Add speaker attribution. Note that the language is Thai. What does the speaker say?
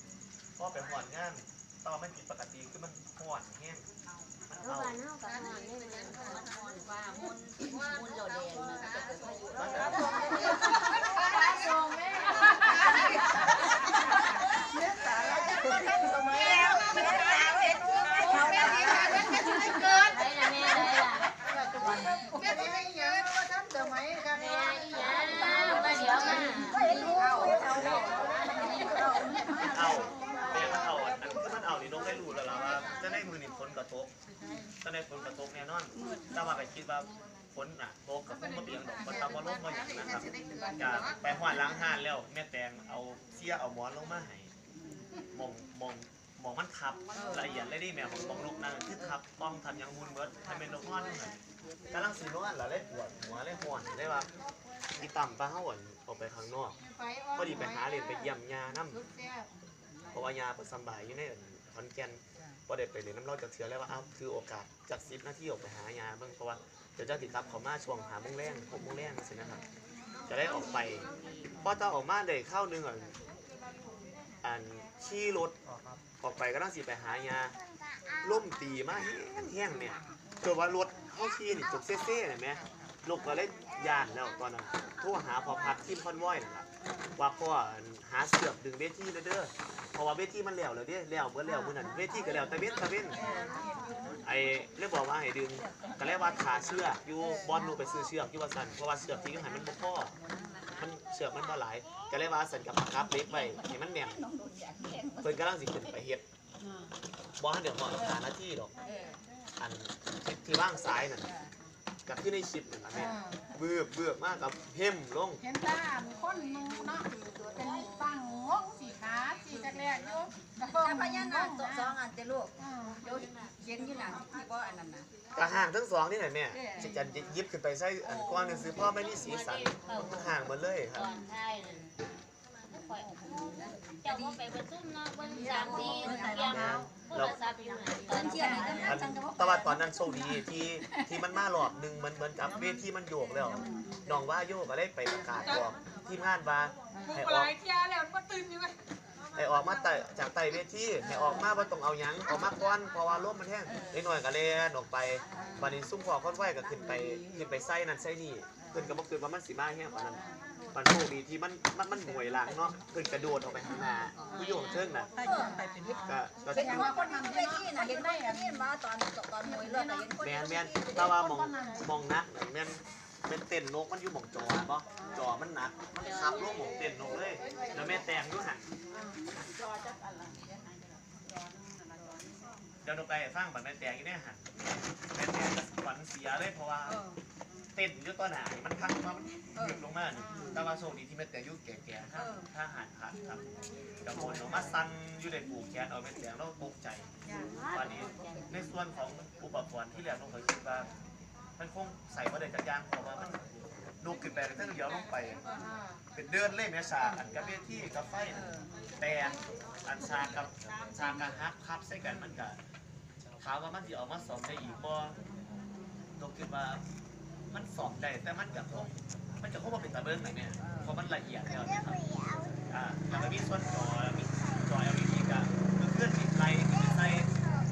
Speaker 1: พอไปหอนงานตอนมันผิดปกติคือมันหอนแห้งมัน
Speaker 2: เมื่อ
Speaker 1: เอา
Speaker 2: วานเฮากับหอนนี่มันยังหอน
Speaker 3: ว่ามุนมุนโลแดงนะจะเกิดพายุ
Speaker 1: มัน
Speaker 3: ร้อน
Speaker 1: เอา
Speaker 2: ได้ละแม่ได้ละแม่อีหยังว่าเดี๋ยวมา
Speaker 1: เอาแม่มันเอาอันนั้นคือมันเอานี่น้องได้รู้แล้วล่ะว่าจะได้มือนี่ฝนกระทบจะ ได้ฝนกระทบแน่นอน แต่ว่าก็คิดว่าฝนน่ะตกกับฝนมาเปียงดอกมันตามมาลงมาอย่างนั้นครับก็ไปหอนล้างห้านแล้ว แม่แตงเอาเสียเอาหมอนลงมาให้มองมองมองมันทับละเอียดเลยดิแม่มองมองลูกนั่นคือทับป้องทับยังมุนเบิดให้เป็นนกนอนอยู่หั่นกำลังสินอนแล้วเลยปวดหัวเลยห่อนได้ว่าอีต่ำปลาเฮาอ่อนออกไปข้างนอกพอดีไปหาเล่นไปเยี่ยมยานํเพราะว่ายาประสำบายอยู่ในขอนแก่น พอได้ไปเล่นน้ำเราจะเถื่อแล้วว่าอ้าวคือโอกาสจากสิบนาที่ออกไปหายาเบิ่งเพราะว่าเดี๋ยวเจะติดรับเขามาช่วงหาโมงแรงหกโมงแรงสินะครับ จะได้ออกไปพอตอนออกมาได้เข้าหนึงอะอันขี่รถออกไปก็ต้องสิไปหายาล่มตีมาแห้งๆเนี่ยเกิดว่ารถเข้าขี่นี่จกเซ่ๆเห็นไหมลูกก็เลยย่านแล้วตอนนั้นโทรหาพอพักทีมคอนวอยนั่นล่ะว่าพ่อหาเสือกดึงเวทีเด้อ เพราะว่าเวทีมันแล้วแล้วเด้แล้วเบิ่แล้วมื้อนั้นเวทีก็แล้วตะเว้นตะเว้นไอ้เรียกบอกว่าให้ดึงก็เลยว่าขาเชือกอยู่บอลหนูไปซื้อเชือกอยู่ว่าซั่นเพราะว่าเชือกที่อยู่หันมันบ่พอมันเชือกมันบ่หลายก็เลยว่าสันกับปากกับเล็กไว้ให้มันแน่นเพิ่นกำลังสิขึ้นไปเฮ็ดบ่ทันเดี๋ยวเหมาะกับหาหน้าที่ดอกอันที่ที่ว่างซ้ายนั่นกับที่ในคลิปนั่นล่ะแม่เบือบเบือบมากกับเห็มลง
Speaker 4: เห็นตาคนนูเนาะเป็นตั้งงก สีขาสีจักแรกอยู่ตะเบิ่ง
Speaker 3: พญานาคสองอันเตลูก
Speaker 4: อ่า
Speaker 3: เดี๋ยวเย็นอยู่หนังที่บ่อันนั้นนะ
Speaker 1: กระห่างทั้งสองนี่แหละแม่สิจันยิบขึ้นไปใส่อันกว้างนึงซื้อพ่อไม่มีสีสันมันห่างหมดเลยค
Speaker 2: ต
Speaker 1: รับ
Speaker 2: อนท้ายนั่น ข่อยเจ้าก็ไปประชุมเนาะเบิ่งสามทีเกี่ยมโทรศัพท์อยู่
Speaker 3: ตอนเที่ยงนี่ก็
Speaker 1: อัน
Speaker 3: จังจะบ่
Speaker 1: แตว่าตอนนั้นโชคดีที่ที่มันมารอบหนึ่งมันเหมือนกับเวทีมันโยกแล้วน้องว่าโยกก็ได้ไปประกาศบอกทีมงานว่าให้ออก
Speaker 4: เที่ยแล้วมันตื่นอยู่
Speaker 1: ให้ออกมาไต่จากไต่เวทีให้ออกมาว่าต้องเอาหยังออกมาก่อนเพราะว่าลมมันแห้งนิดหน่อยก็เลยออกไปบัดนี้ซุ่มพอค่อนไหวก็ขึ้นไปขึ้นไปไส้นั่นไส้นี่ขึ้นก็บ่ขึ้นว่ามันสิมาแห้งกว่านั้น มันโชคดีที่มันมันมันหน่วยหลังเนาะขึ้นกระโดดออกไปข้างหน้าผู้อยู่ข้างเทิงน่ะก็ก็
Speaker 3: เป็นว่าคนทำเวทีน่ะเห็นได้เห็นว่าตอนตอนมวยเลือดเห็นคน
Speaker 1: แม่นแม่นแต่ว่ามองมองนักน่ะแม่นแม่นเต้นนกมันอยู่หม่องจอบ่จอมันหนัก มันขับลงหม่องเต้นนกเลย แล้วแม่แตงอยู่หั่นเดี๋ยวหนูไปฟังบัดแม่แตงอยู่เนี่ยหั่นแม่แตงก็ขวัญเสียเลยเพราะว่า เเต้นอยู่ต้นหามันพังมามันหยุดลงมานี่แต่ว่าโชคดีที่แม่แต่ยุแก่ๆถ้าถ้าหานผ่านครับกระโมนออกมาสั่นอยู่ในปูกแขนเอาแม่แต่เราตกใจวันนี้ในส่วนของอุปกรณ์ที่แรกเราเคยคิดว่า มันคงใส่มาได้จากยางเพราะว่ามันลูกขึ้นไปแล้วถ้าเดี๋ยวลงไป เป็นเดินเล่แม่ชาอันกับเวทีกับไฟน่ะแต่อันชากับชากับฮักคับใส่กันมันก็ถามว่ามันสิเอามาสอมได้อีกบ่ต้องคิดว่า มันสอบได้แต่มันกับคงมันจะคงมาเป็นตาเบิ้งไหนเนี่ยเพราะมันละเอียดแล้วนะครับอ่าแล้วก็มีส่วนจอมีจอ LED กับเคลื่อนติดไล่ขึ้นไปใส่